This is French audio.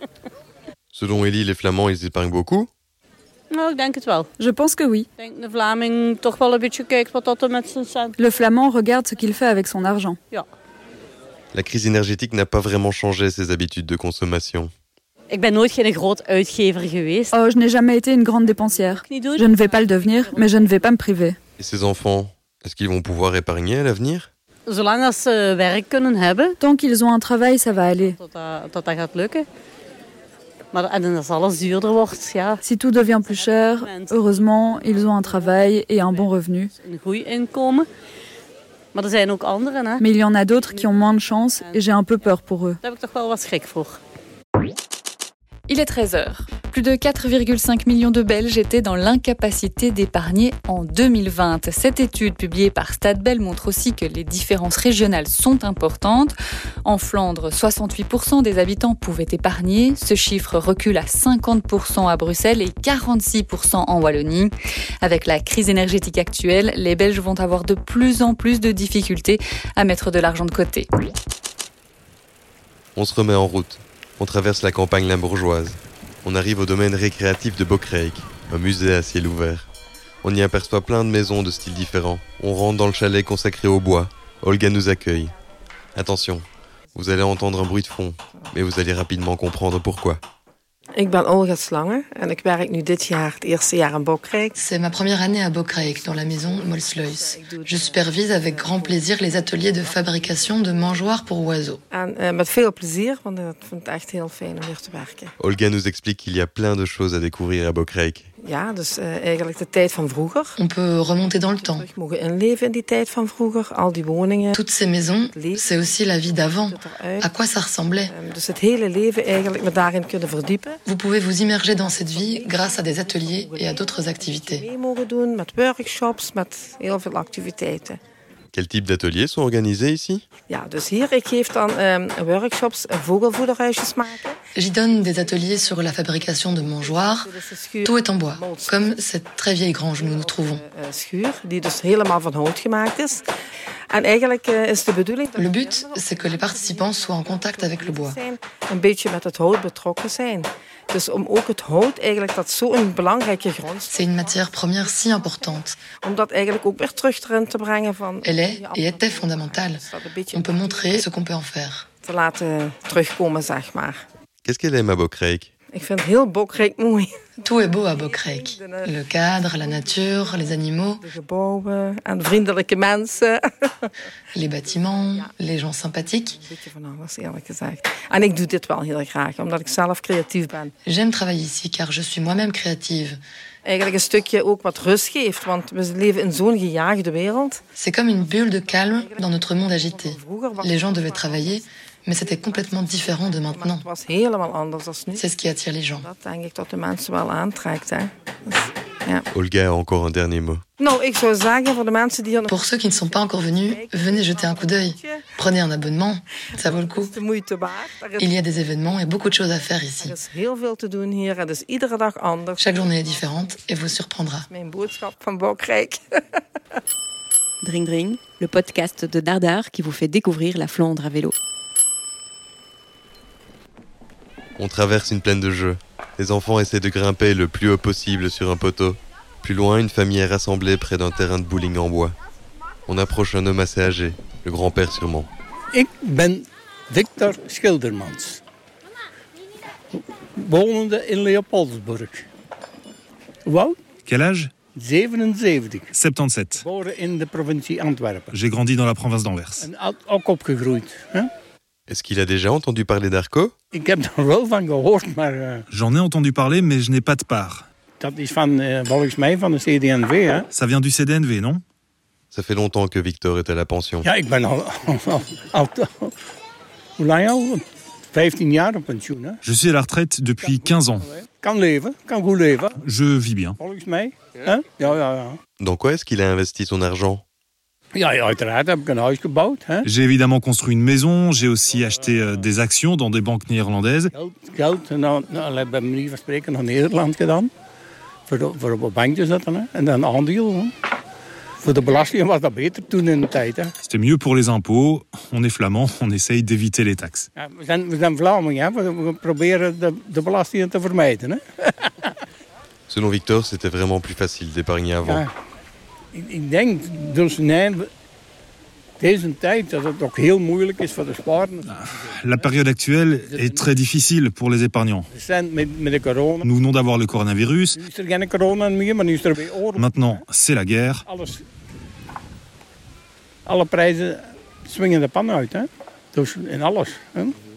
Selon Ellie, les Flamands, ils épargnent beaucoup. Nou, ik denk het wel. Je pense que oui. Ik denk de Vlaming toch wel een beetje kijkt wat dat er met zijn cent... Le flamand regarde ce qu'il fait avec son argent. La crise énergétique n'a pas vraiment changé ses habitudes de consommation. Ik ben nooit geen groot uitgever geweest. Oh, je n'ai jamais été une grande dépensière. Ook niet doen. Je ne vais pas le devenir, mais je ne vais pas me priver. Et ses enfants, est-ce qu'ils vont pouvoir épargner à l'avenir Zolang als ze werk kunnen hebben, Tant qu'ils ont un travail, ça va aller. dat dat, dat, dat gaat lukken. Maar en als alles duurder wordt, ja, Si tout devient plus cher, heureusement, ils ont un travail et un bon revenu. een goed inkomen. Maar er zijn ook anderen, hè. Mais il y en a d'autres qui ont moins de chance et j'ai un peu peur pour eux. Daar heb ik toch wel wat schrik voor. Il est 13h. Plus de 4,5 millions de Belges étaient dans l'incapacité d'épargner en 2020. Cette étude publiée par Stade Bell montre aussi que les différences régionales sont importantes. En Flandre, 68% des habitants pouvaient épargner. Ce chiffre recule à 50% à Bruxelles et 46% en Wallonie. Avec la crise énergétique actuelle, les Belges vont avoir de plus en plus de difficultés à mettre de l'argent de côté. On se remet en route. On traverse la campagne limbourgeoise. On arrive au domaine récréatif de Bockreik, un musée à ciel ouvert. On y aperçoit plein de maisons de styles différents. On rentre dans le chalet consacré au bois. Olga nous accueille. Attention, vous allez entendre un bruit de fond, mais vous allez rapidement comprendre pourquoi. Ik ben Olga Slange en ik werk nu dit jaar het eerste jaar in Bokrijk. C'est ma première année à Bockreik, dans la maison Molsleus. Je supervise avec grand plaisir les ateliers de fabrication de mangeoires pour oiseaux. En eh, met veel plezier, want ik vind het echt heel fijn om hier te werken. Olga nous explique qu'il y a plein de choses à découvrir à Bockreik. Ja, dus eh, eigenlijk de tijd van vroeger. On peut remonter dans le temps. Terug mogen inleven in die tijd van vroeger. Al die woningen, Toutes ces maisons, c'est aussi la vie d'avant. het er eruit. À quoi ça ressemblait Eh, Dus het hele leven eigenlijk me daarin kunnen verdiepen. Vous pouvez vous immerger dans cette vie grâce à des ateliers et à d'autres activités. Mee mogen doen met workshops, met heel veel activiteiten. Quel type d'ateliers sont organisés ici Ja, dus hier, ik geef dan eh, workshops eh, ehm, vogelvoederhuisjes maken. J'y donne des ateliers sur la fabrication de mangeoires. Tout est en bois, comme cette très vieille grange où nous nous trouvons. Euh, eh, Le but, c'est que les participants soient en contact avec le bois. een beetje met het hout betrokken zijn. Dus om ook het hout eigenlijk, dat zo'n belangrijke grond C'est une matière première si importante. om dat eigenlijk ook weer terug erin te brengen van... Elle est et était fondamentale. On peut montrer ce qu'on peut en faire. Te laten terugkomen, zeg maar. Qu'est-ce qu'elle aime à Bokrijk Ik vind heel Bokrijk mooi. Tout est beau à Bokrijk. Le cadre, la nature, les animaux. Gebouwen en vriendelijke mensen. Les bâtiments, les gens sympathiques. Van alles, eerlijk gezegd. En ik doe dit wel heel graag, omdat ik zelf creatief ben. J'aime travailler ici car je suis moi-même créative. Eigenlijk een stukje ook wat rust geeft, want we leven in zo'n gejaagde wereld. C'est comme une bulle de calme dans notre monde agité. Les gens devaient travailler, mais c'était complètement différent de maintenant. C'est ce qui attire les gens. Denk ik dat de mensen wel aantrekt, hè. Olga a encore un dernier mot. Nou, ik zou zeggen voor de mensen die er nog... Pour ceux qui ne sont pas encore venus, venez jeter un coup d'œil. Prenez un abonnement, ça vaut le coup. de moeite waard. Er Il y is a des événements et beaucoup de choses à faire ici. heel veel te doen hier. Het is iedere dag anders. Chaque journée est différente et vous surprendra. Mijn boodschap van Bokrijk. Dring Dring, le podcast de Dardar qui vous fait découvrir la Flandre à vélo. On traverse une plaine de jeux. Les enfants essaient de grimper le plus haut possible sur un poteau. Plus loin, une famille est rassemblée près d'un terrain de bowling en bois. On approche un homme assez âgé, le grand-père sûrement. Ik ben Victor Schildermans. Wonende in Leopoldsburg. Wow, Quel âge 77. 77. Geboren in de provincie Antwerpen. J'ai grandi dans la province d'Anvers. En ook- ook opgegroeid. Hè? Est-ce qu'il a déjà entendu parler d'Arco Ik heb daar wel van gehoord, maar eh, J'en ai entendu parler, mais je n'ai pas de part. dat is van, eh, volgens mij van de CDNV. Hè? Ça vient du CDNV, non Ça fait longtemps que Victor est à la pension. Ja, ik ben al, al, al, al- hoe lang al? 15 jaar op pensioen. Hè? Je suis à la retraite depuis 15 ans. Kan leven, kan goed leven, Je vis bien. volgens mij. Hè? Ja, ja, ja. Dans quoi est-ce qu'il a investi son argent Ja, ja, uiteraard heb ik een huis gebouwd. Hè? J'ai évidemment construit une maison, j'ai aussi acheté euh, des actions dans des banques néerlandaises. geld nou, nou, bij manier van spreken naar Nederland gedaan. Voor, de- voor op een bank te zetten. Hè. En dan aandeel. Hè. Voor de belasting was dat beter toen in de tijd. Hè. C'était mieux pour les impôts. On est flamand, on essaye d'éviter les taxes. Ja, we, zijn, we zijn Vlamingen. Hè. We, we proberen de, de belastingen te vermijden. Hè. Selon Victor, c'était vraiment plus facile d'épargner avant. Ja. Ik, ik denk dus nee, we- deze tijd dat het ook heel moeilijk is voor de spaarders. La période actuelle est très difficile pour les épargnants. Recent met, met de corona. Nous venons d'avoir le coronavirus. Nu is er geen corona meer, maar nu is er weer oorlog. Maintenant, c'est la guerre. Alles, alle prijzen swingen de pan uit. Hè? Dus in alles. Hè?